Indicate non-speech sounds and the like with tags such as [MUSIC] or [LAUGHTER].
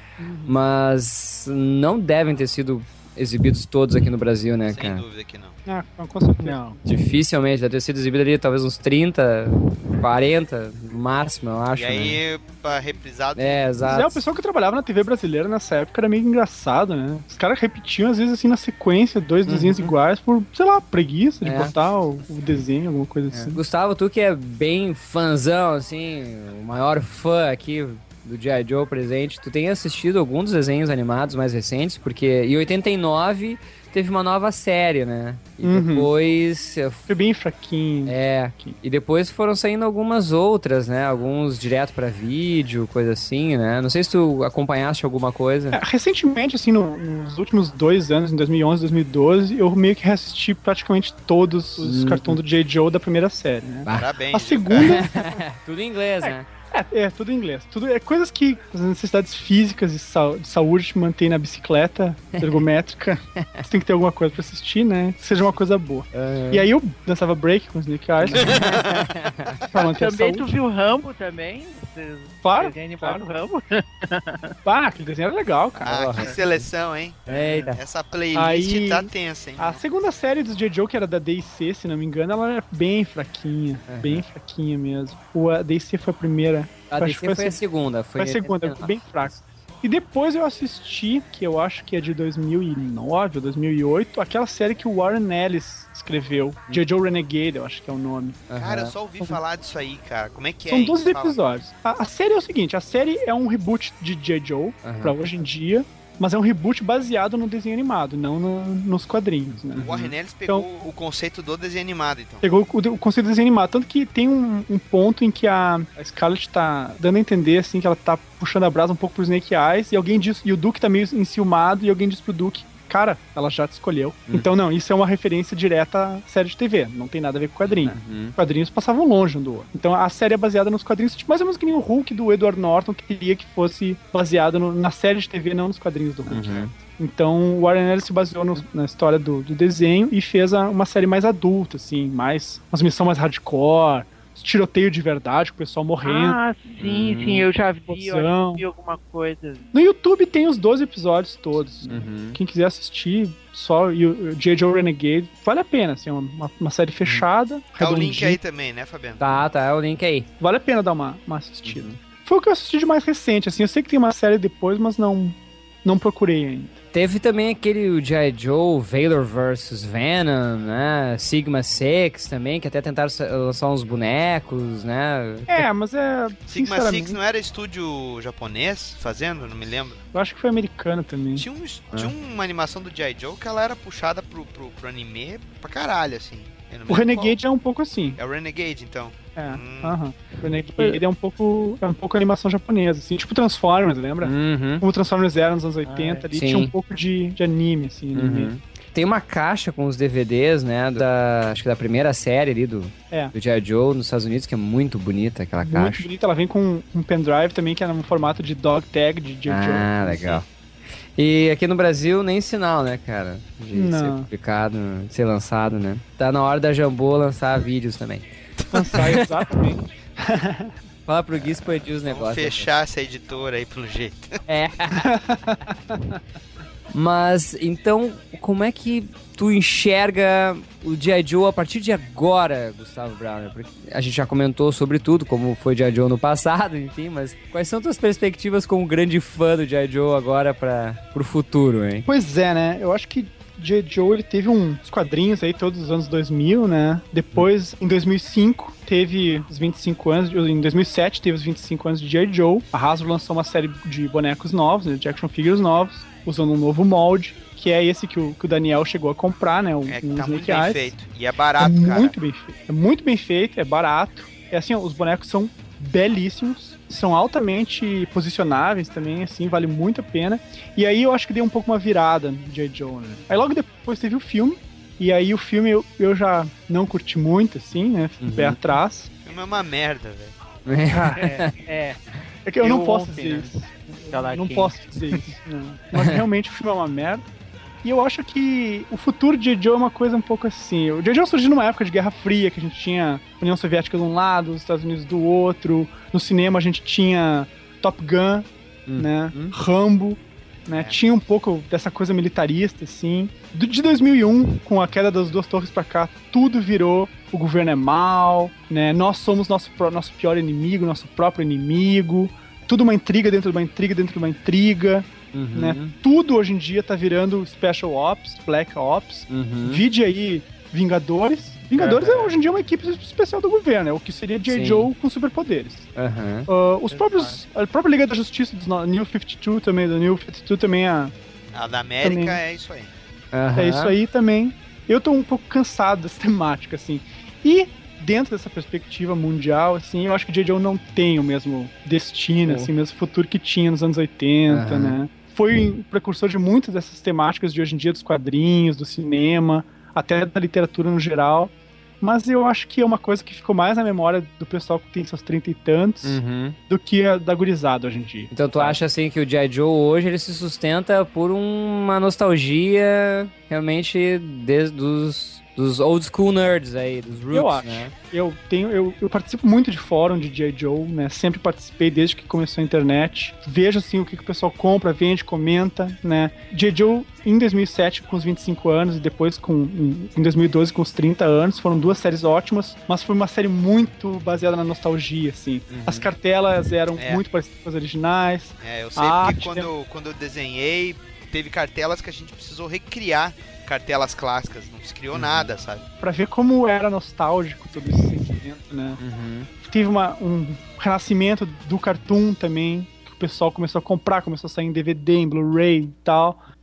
Mas não devem ter sido exibidos todos aqui no Brasil, né, Sem cara? dúvida que não. Ah, com certeza. Não. Dificilmente, deve ter sido exibido ali talvez uns 30, 40 no máximo, eu acho, E né? aí, pra reprisado. É, Mas é, o exato. pessoal que trabalhava na TV brasileira nessa época era meio engraçado, né? Os caras repetiam, às vezes, assim, na sequência, dois desenhos iguais, por, sei lá, preguiça de É. botar o, o desenho, alguma coisa assim. Gustavo, tu que é bem fãzão, assim, o maior fã aqui do G.I. Joe presente, tu tem assistido algum dos desenhos animados mais recentes? Porque em 89 teve uma nova série, né? E Uhum. depois... Foi bem fraquinho. É, e depois foram saindo algumas outras, né? Alguns direto pra vídeo, coisa assim, né? Não sei se tu acompanhaste alguma coisa. É, recentemente, assim, no- nos últimos dois anos, em 2011, 2012, eu meio que reassisti praticamente todos os Hum. cartões do J. Joe da primeira série, né? Parabéns. A segunda, [LAUGHS] Tudo em inglês, né? É, é tudo em inglês. Tudo, é coisas que as necessidades físicas e sa- de saúde te mantém na bicicleta [LAUGHS] ergométrica. Você tem que ter alguma coisa pra assistir, né? Que seja uma coisa boa. É. E aí eu dançava break com o Snake Eyes. [LAUGHS] pra manter a Também tu viu Rambo também? Você- Claro, [LAUGHS] desenho animado Rambo? Ah, aquele desenho era legal, cara. Ah, que seleção, hein? Eita. Essa playlist Aí- tá tensa, hein? A segunda série do J. Joe, que era da DC, se não me engano, ela era bem fraquinha. Bem fraquinha mesmo. O, a DC foi a primeira. A Acho DC que foi foi a segunda. Foi Foi a segunda, foi bem fraca. E depois eu assisti, que eu acho que é de 2009 ou 2008, aquela série que o Warren Ellis escreveu. J. Joe Renegade, eu acho que é o nome. Cara, eu só ouvi falar disso aí, cara. Como é que é? São hein? 12 Fala. episódios. A, a série é o seguinte, a série é um reboot de J. Joe, Aham. pra hoje em dia. Mas é um reboot baseado no desenho animado, não no- nos quadrinhos, né? O Warren Ellis pegou o conceito do desenho animado, então. Pegou o, o conceito de desenho animado. Tanto que tem um, um ponto em que a, a Scarlett tá dando a entender, assim, que ela tá puxando a brasa um pouco pro Snake Eyes, e alguém diz, e o Duke tá meio enciumado, e alguém diz pro Duke, cara, ela já te escolheu. Então, não, isso é uma referência direta à série de TV, não tem nada a ver com quadrinho. Os quadrinhos passavam longe um do outro. Então a série é baseada nos quadrinhos, tipo, mais ou menos que nem o Hulk do Edward Norton, que queria que fosse baseado no- na série de TV, não nos quadrinhos do Hulk. Então o Warren Ellis se baseou no- na história do, do desenho e fez a- uma série mais adulta, assim, mais. umas missões mais hardcore, tiroteio de verdade, com o pessoal morrendo. Ah, sim, sim, eu já vi, eu vi alguma coisa. No YouTube tem os 12 episódios todos. Uhum. Quem quiser assistir, só e o J.J. Renegade, vale a pena, assim, uma, uma série fechada. Tá o link aí também, né, Fabiano? Tá, tá, é o link aí. Vale a pena dar uma, uma assistida. Foi o que eu assisti de mais recente, assim. Eu sei que tem uma série depois, mas não, não procurei ainda. Teve também aquele o G.I. Joe, Valor vs Venom, né? Sigma Six também, que até tentaram lançar uns bonecos, né? É, mas é. Sigma sinceramente, Six não era estúdio japonês fazendo? Não me lembro. Eu acho que foi americano também. Tinha, um, tinha uma animação do G.I. Joe que ela era puxada pro, pro, pro anime pra caralho, assim. O Renegade é um pouco assim. qual. É o Renegade, então. É, Hum. aham. Renegade é um pouco. É um pouco animação japonesa, assim. Tipo Transformers, lembra? Uhum. Como Transformers era nos anos 80, ali Sim. tinha um pouco de, de anime, assim. anime. Uhum. Tem uma caixa com os DVDs, né? Da, acho que da primeira série ali do, É. do G.I. Joe nos Estados Unidos, que é muito bonita aquela Muito caixa. bonita, ela vem com um pendrive também, que era no formato de dog tag de J.J. Ah, legal. E aqui no Brasil, nem sinal, né, cara? De ser Não. publicado, de ser lançado, né? Tá na hora da Jambô lançar vídeos também. Lançar, exatamente. [LAUGHS] Fala pro Gui expandir os Vamos negócios. fechar essa editora aí pelo jeito. É. Mas, então, como é que tu enxerga o G.I. Joe a partir de agora, Gustavo Brown? Porque a gente já comentou sobre tudo, como foi G.I. Joe no passado, enfim, mas quais são tuas perspectivas como grande fã do G.I. Joe agora para pro futuro, hein? Pois é, né? Eu acho que J. Joe ele teve uns quadrinhos aí todos os anos 2000, né? Depois, em 2005, teve os 25 anos, em 2007 teve os 25 anos de J. Joe. A Hasbro lançou uma série de bonecos novos, né, de action figures novos, usando um novo molde, que é esse que o, que o Daniel chegou a comprar, né? O, É que um tá muito bem Eyes. feito. E é É barato, cara. muito bem feito. É muito bem feito, é barato. É assim, ó, os bonecos são belíssimos, são altamente posicionáveis também, assim, vale muito a pena. E aí eu acho que deu um pouco uma virada no J. Joe, né? Aí logo depois teve o filme, e aí o filme eu, eu já não curti muito, assim, né? Fiquei Uhum. pé atrás. O filme é uma merda, velho. É, [LAUGHS] é. É que eu, não Eu posso ontem, dizer né? isso. Não posso dizer isso. não. Mas realmente o filme é uma merda. E eu acho que o futuro de J. Joe é uma coisa um pouco assim. O J. Joe surgiu numa época de Guerra Fria, que a gente tinha União Soviética de um lado, os Estados Unidos do outro. No cinema a gente tinha Top Gun, né? Rambo. Né? Tinha um pouco dessa coisa militarista, assim. De 2001, com a queda das duas torres pra cá, tudo virou o governo é mal, né? Nós somos nosso, nosso pior inimigo, nosso próprio inimigo. Tudo uma intriga dentro de uma intriga dentro de uma intriga, né? Tudo hoje em dia tá virando Special Ops, Black Ops. Uhum. Vide aí Vingadores. Vingadores é hoje em dia uma equipe especial do governo, é o que seria J. Sim. Joe com superpoderes. Ah, os próprios. A própria Liga da Justiça dos no- New 52 também, do New 52 também é, A da América Também. é isso aí. É isso aí também. Eu tô um pouco cansado [LAUGHS] dessa temática, assim. E dentro dessa perspectiva mundial, assim, eu acho que J. Joe não tem o mesmo destino, Oh. assim, o mesmo futuro que tinha nos anos 80, Aham. né? Foi o precursor de muitas dessas temáticas de hoje em dia, dos quadrinhos, do cinema, até da literatura no geral. Mas eu acho que é uma coisa que ficou mais na memória do pessoal que tem seus trinta e tantos Uhum. do que a da gurizada hoje em dia. Então tu acha assim que o G.I. Joe hoje ele se sustenta por uma nostalgia realmente desde os dos old school nerds aí, dos roots, Eu acho. né? Eu tenho, eu, eu participo muito de fórum de J. Joe, né? Sempre participei desde que começou a internet. Vejo assim o que, que o pessoal compra, vende, comenta, né? J. Joe em 2007 com os 25 anos e depois com em em 2012 com os 30 anos, foram duas séries ótimas, mas foi uma série muito baseada na nostalgia, assim. As cartelas eram É. muito parecidas com as originais. É, eu sei arte, quando, eu, quando eu desenhei, teve cartelas que a gente precisou recriar cartelas clássicas. Não se criou nada, sabe? Pra ver como era nostálgico todo esse sentimento, né? Uhum. teve uma, um renascimento do cartoon também. pessoal começou a comprar, começou a sair em DVD, em Blu-ray e tal.